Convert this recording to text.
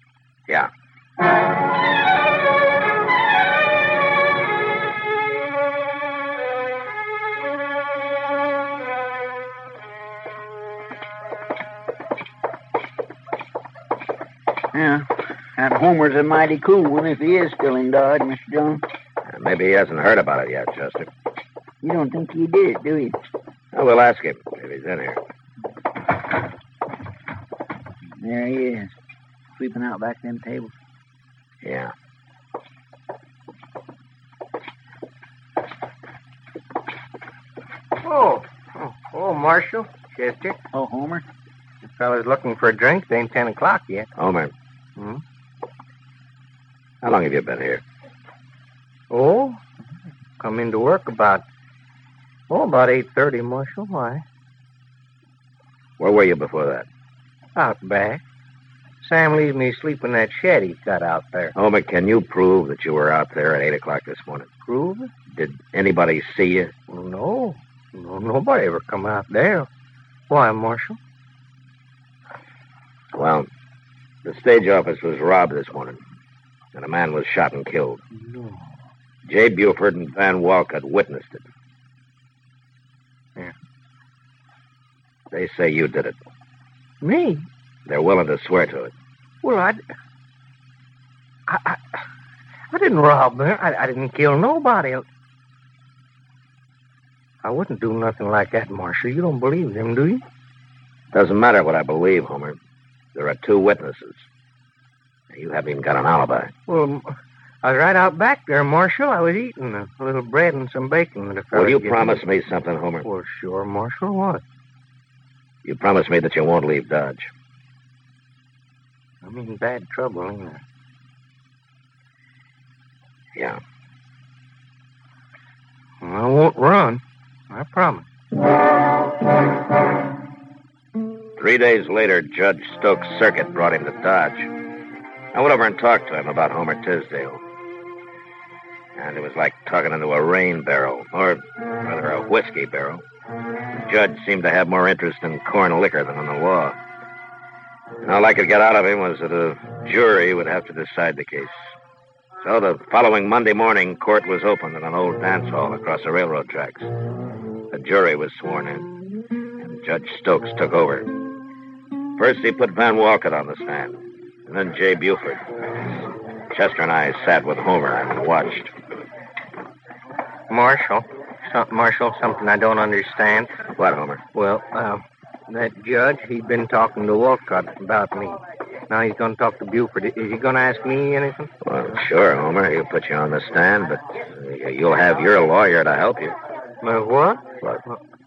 Yeah. Yeah. That Homer's a mighty cool one if he is still in Dodge, Mr. Dillon. Uh, Maybe he hasn't heard about it yet, Chester. You don't think he did it, do you? Well, we'll ask him if he's in here. There he is, sweeping out back them tables. Yeah. Oh, oh, oh Marshal, Chester, Oh, Homer? the fella's looking for a drink. It ain't 10 o'clock yet. Homer. Hmm? Oh, How long have you been here? Oh, come into work about, oh, about 8.30, Marshal. Why? Where were you before that? Out back. Sam leaves me sleep in that shed he's got out there. Homer, Oh, can you prove that you were out there at 8 o'clock this morning? Prove it? Did anybody see you? Well, no. no. Nobody ever come out there. Why, Marshal? Well, the stage office was robbed this morning, and a man was shot and killed. No. Jay Buford and Van Walcott witnessed it. Yeah. They say you did it. Me? They're willing to swear to it. Well, I... I, I, I didn't rob her. I, I didn't kill nobody. I wouldn't do nothing like that, Marshal. You don't believe them, do you? Doesn't matter what I believe, Homer. There are two witnesses. You haven't even got an alibi. Well, I was right out back there, Marshal. I was eating a little bread and some bacon that a fellow Will you gave promise me something, Homer? Well, sure, Marshal. What? You promise me that you won't leave Dodge. I'm in bad trouble, ain't I? Yeah. Well, I won't run. I promise. Three days later, Judge Stokes Circuit brought him to Dodge. I went over and talked to him about Homer Tisdale. And it was like talking into a rain barrel, or rather a whiskey barrel. The judge seemed to have more interest in corn liquor than in the law. And all I could get out of him was that a jury would have to decide the case. So the following Monday morning, court was opened in an old dance hall across the railroad tracks. A jury was sworn in, and Judge Stokes took over. First, he put Van Walcott on the stand, and then Jay Buford. Chester and I sat with Homer and watched. Marshal, some, Marshal, something I don't understand. What, Homer? Well, uh, that judge, he's been talking to Walcott about me. Now he's going to talk to Buford. Is he going to ask me anything? Well, sure, Homer. He'll put you on the stand, but uh, you'll have your lawyer to help you. Uh, what?